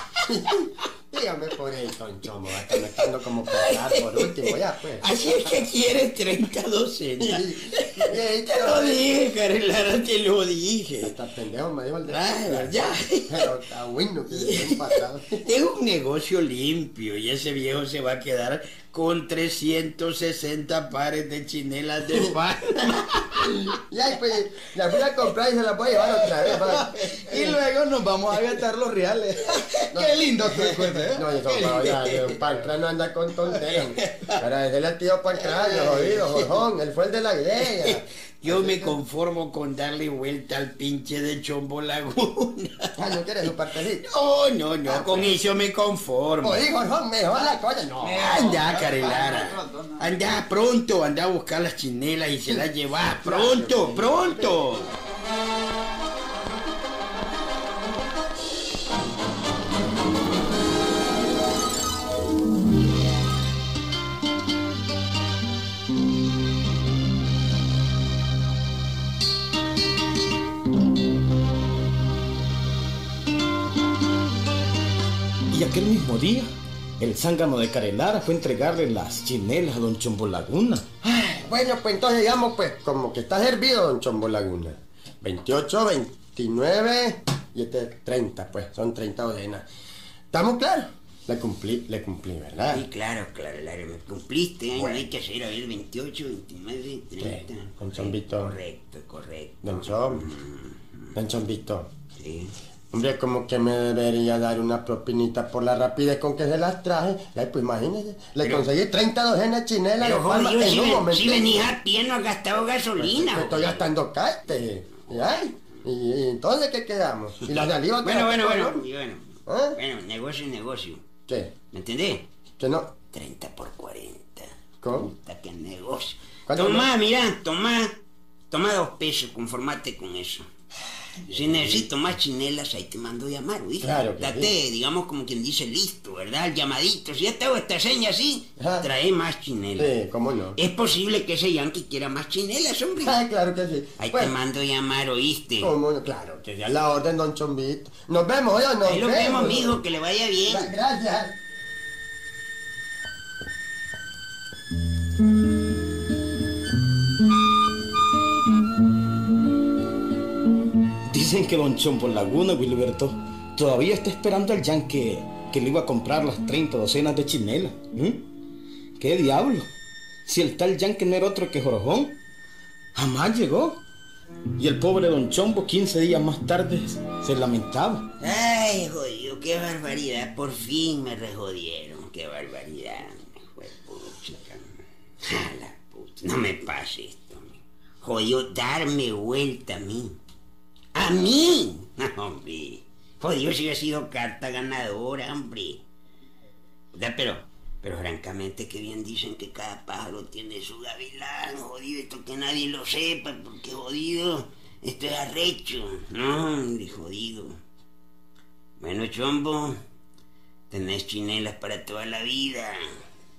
Dígame por ahí, don Chomo, hasta me está dando como pagar por último, ya pues. Así es que quieres 30 docenas. Ey, Te lo dije, Carrelara, te lo dije. Está pendejo, me dijo el de... Ah, ¿verdad? Pero está bueno que le den pasado. Es un negocio limpio y ese viejo se va a quedar con 360 pares de chinelas de palma. Y ahí pues, la fui a comprar y se la voy a llevar otra vez. va. Y luego nos vamos a gastar los reales. Qué lindo tu recuerdo, ¿eh? No, yo soy para allá, Pancra no anda con tonteras. Agradecerle al tío Pancra, jodido, jojón, él fue el de la guerra. Yo me conformo con darle vuelta al pinche de Chombo Laguna. Ah, ¿no quieres su partecito? No, no, no, con eso me conformo. Pues hijo, no, mejor la cosa, no. Anda, Carelara. Anda pronto, anda a buscar las chinelas y se las llevas. Pronto, pronto. Y aquel mismo día, el zángano de Carelara fue a entregarle las chinelas a don Chombo Laguna. Bueno, pues entonces digamos, pues, como que está servido, don Chombo Laguna. 28, 29 y este 30, pues, son 30 docenas. ¿Estamos claros? Le cumplí, le cumplí, ¿verdad? Sí, claro, claro, claro, me cumpliste, ¿eh? Bueno. no hay que hacer a ver 28, 29, 30. Sí, con chombito. Correcto, correcto. Don Chombo, don Chombito. Sí. Hombre, como que me debería dar una propinita por la rapidez con que se las traje. Ay, pues imagínese, le conseguí 30 docenas chinelas de Pero palma jodido, en un si, ve- momento. Pues, si venís a pie no has gastado Pues, gasolina. Me estoy joder. gastando carte. Y, ay, y, y entonces, ¿qué quedamos? Y la saliva... Bueno, bueno, bueno, ¿Eh? ¿no? bueno. ¿Ah? Bueno, negocio es negocio. ¿Qué? ¿Me entendés? ¿Qué no? 30 por 40. ¿Cómo? Puta, qué negocio. ¿Cuánto Tomá, mirá, tomá. Tomá dos pesos, conformate con eso. Si necesito más chinelas, ahí te mando llamar, ¿oíste? Claro que Date, sí. digamos como quien dice, listo, ¿verdad? El llamadito. Si ya te hago esta seña así, Ajá. trae más chinelas. Sí, ¿cómo no? Es posible que ese yankee quiera más chinelas, hombre. Ay, pues. claro que sí. Ahí te Bueno, mando llamar, ¿oíste? ¿cómo no? Claro, que ya la orden, don Chombito. Nos vemos, oye, nos Ahí lo vemos, vemos. amigo, que le vaya bien. Gra- Gracias. Dicen que don Chombo Laguna, Wilberto, todavía está esperando al yanque que le iba a comprar las 30 docenas de chinelas. ¿Mm? ¿Qué diablo? Si el tal yanque no era otro que Jorojón, jamás llegó. Y el pobre don Chombo 15 días más tarde se lamentaba. Ay, jodido, qué barbaridad. Por fin me rejodieron. Qué barbaridad. Me fue pucha. A la puta. No me pase esto. hombre. Jodido, darme vuelta a mí. ¡A mí! No, hombre. Jodido, si yo he sido carta ganadora, hombre. Ya, pero, pero francamente que bien dicen que cada pájaro tiene su gavilán, jodido, esto que nadie lo sepa, porque jodido, esto es arrecho. No, hombre, jodido. Bueno, chombo, tenés chinelas para toda la vida.